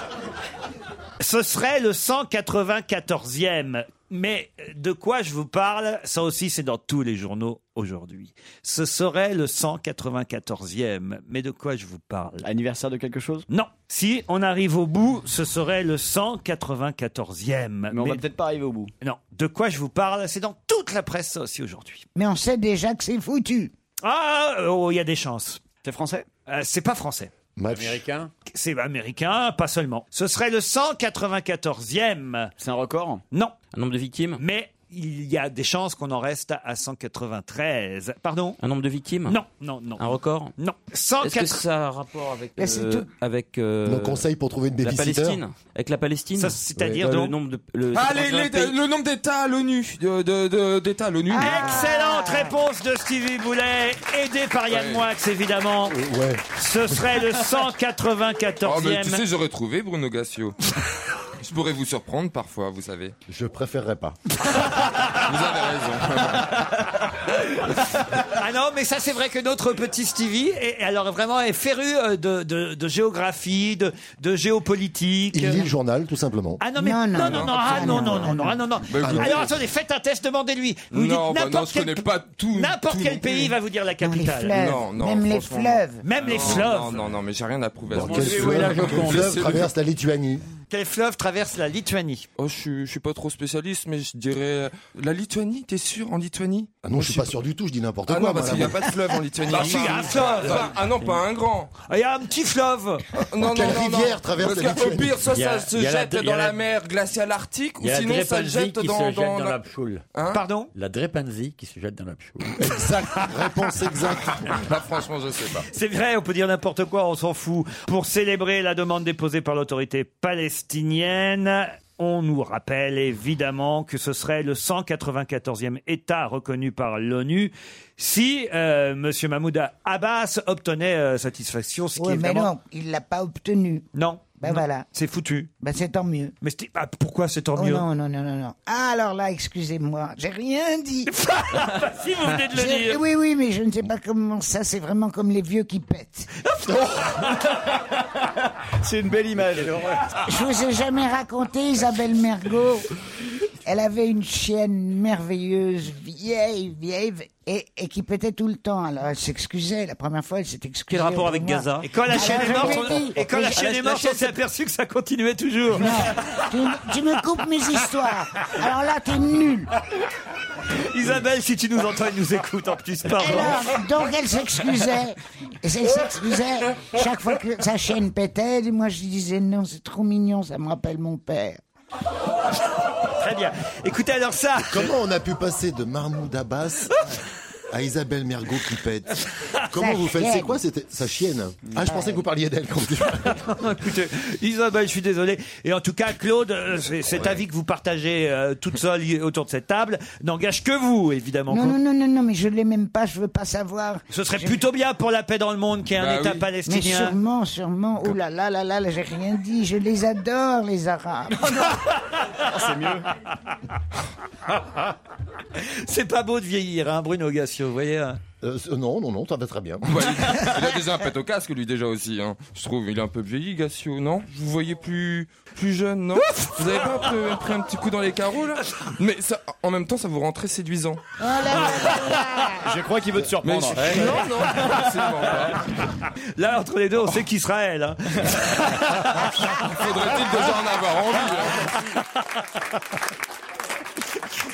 Ce serait le 194e. Mais de quoi je vous parle Ça aussi, c'est dans tous les journaux aujourd'hui. Ce serait le 194e. Mais de quoi je vous parle Anniversaire de quelque chose Non. Si on arrive au bout, ce serait le 194e. Mais on va peut-être pas arriver au bout. non. De quoi je vous parle C'est dans toute la presse ça aussi aujourd'hui. Mais on sait déjà que c'est foutu. Ah, oh, il y a des chances. C'est français Euh, c'est pas français. Match. Américain. C'est américain, pas seulement. Ce serait le 194e. C'est un record Non. Un nombre de victimes Mais il y a des chances qu'on en reste à 193. Pardon Un nombre de victimes Non, non, non. Un record Non. Est-ce que 104. ça a un rapport avec Là, c'est euh, tout. avec euh, Eh, Nos conseils pour trouver une la babysitter. Palestine Avec la Palestine Ça, c'est-à-dire Ouais, bah, donc le nombre de le, Ah, les- les- le nombre d'États à l'ONU. de- de- de- D'États à l'ONU. Ah. Excellente réponse de Stevie Boulet, aidé par Yann Ouais. Moix, évidemment. Ouais. Ce serait le 194e. Oh, mais tu sais, j'aurais trouvé Bruno Gassio. Je pourrais vous surprendre parfois, vous savez. Je préférerais pas. Vous avez raison. Ah non, mais ça c'est vrai que notre petit Stevie, est, alors vraiment est féru euh, de, de- de géographie, de, de géopolitique. Il lit le journal, tout simplement. euh. Ah non, mais Non, non, non, non, non, non, ah, non, non, non, non, non, ah, non, non. Bah, écoutez. Alors attendez, faites un test, demandez-lui. Vous lui Non, dites bah non, n'importe je quel, connais pas tout. n'importe tout quel non plus. pays va vous dire la Dans les capitale. fleuves. Non, non, Même les franchement, fleuves. Même les Non, fleuves. Non, non, non, mais j'ai rien à prouver à ce Bon, quel moment-là. oui, là, fleuve, je quel comprends. fleuve traverse la Lituanie Quel fleuve traverse la Lituanie Oh, je suis, je suis pas trop spécialiste, mais je dirais. euh, La Lituanie, t'es sûr en Lituanie Ah non, je suis pas sûr. sûr du tout, je dis n'importe Ah quoi. non, parce moi, qu'il n'y a là-bas. pas de fleuve en Lituanie. Bah, si, il y a un fleuve. Enfin, Ah non, pas un grand. Ah, Il y a un petit fleuve. Ah, Non, Quelle rivière traverse la Parce qu'au Lituanie pire, soit Il y a- ça se il y a la- jette il y a dans la- la mer glaciale arctique, Il ou y a sinon la ça se Drepanzi jette qui dans, se jette dans dans la... la pchoule. Hein Pardon La Drepanzi qui se jette dans la pchoule. Exact, réponse exacte. Bah, franchement, je sais pas. C'est vrai, on peut dire n'importe quoi, on s'en fout. Pour célébrer la demande déposée par l'autorité palestinienne, on nous rappelle évidemment que ce serait le 194e État reconnu par l'ONU si euh, M. Mahmoud Abbas obtenait euh, satisfaction, ce qui Ouais, mais évidemment... non, il l'a pas obtenu. Non. Ben Non. voilà. C'est foutu. Ben c'est tant mieux. Mais c'était- ah, pourquoi c'est tant Oh mieux non, non, non, non, non. Ah, alors là, excusez-moi, j'ai rien dit. Si vous venez de le J'ai- dire. Oui, oui, mais je ne sais pas comment ça, c'est vraiment comme les vieux qui pètent. C'est une belle image. Je vous ai jamais raconté Isabelle Mergot. Elle avait une chienne merveilleuse, vieille, vieille, et, et qui pétait tout le temps. Alors elle s'excusait. La première fois, elle s'est excusée. Quel rapport devant avec moi. Gaza Et quand la Alors, chaîne est je morte, lui ai on- dit- et quand la chaîne est morte, on s'est aperçu que ça continuait toujours. tu, tu me coupes mes histoires. Alors là, t'es nul. Isabelle, si tu nous entends, elle nous écoute en plus, Et pardon. là, donc elle s'excusait. Elle s'excusait. Chaque fois que sa chaîne pétait, et moi je disais non, c'est trop mignon, ça me rappelle mon père. Très bien. Écoutez alors ça. Comment on a pu passer de Mahmoud Abbas à Isabelle Mergot qui pète Comment Sa vous faites C'est chienne. quoi c'était Sa chienne. Ah, je pensais que vous parliez d'elle quand vous dites- Écoutez, Isabelle, je suis désolé. Et en tout cas, Claude, euh, c'est- cet avis que vous partagez euh, toute seule i- autour de cette table n'engage que vous, évidemment. Non, non, non, non, non, mais je l'ai même pas, je veux pas savoir. Ce serait plutôt bien pour la paix dans le monde qu'il y ait un Bah État oui. Mais palestinien. sûrement, sûrement. Ouh là là là là, là, j'ai rien dit. Je les adore, les Arabes. Oh c'est mieux. c'est pas beau de vieillir, hein, Bruno Gassio, vous voyez. hein. Euh, Non, non, non, ça va très bien. Il a déjà un pète au casque, lui, déjà aussi. hein. Je trouve, il est un peu vieilli, Gassio, non Vous voyez plus, plus jeune, non Vous avez pas pris, pris un petit coup dans les carreaux, là Mais ça, en même temps, ça vous rend très séduisant. Je crois qu'il veut te surprendre. Mais je- Non, non, absolument pas. Là, entre les deux, on Oh. sait qu'Israël. hein. Faudrait-il déjà en avoir envie hein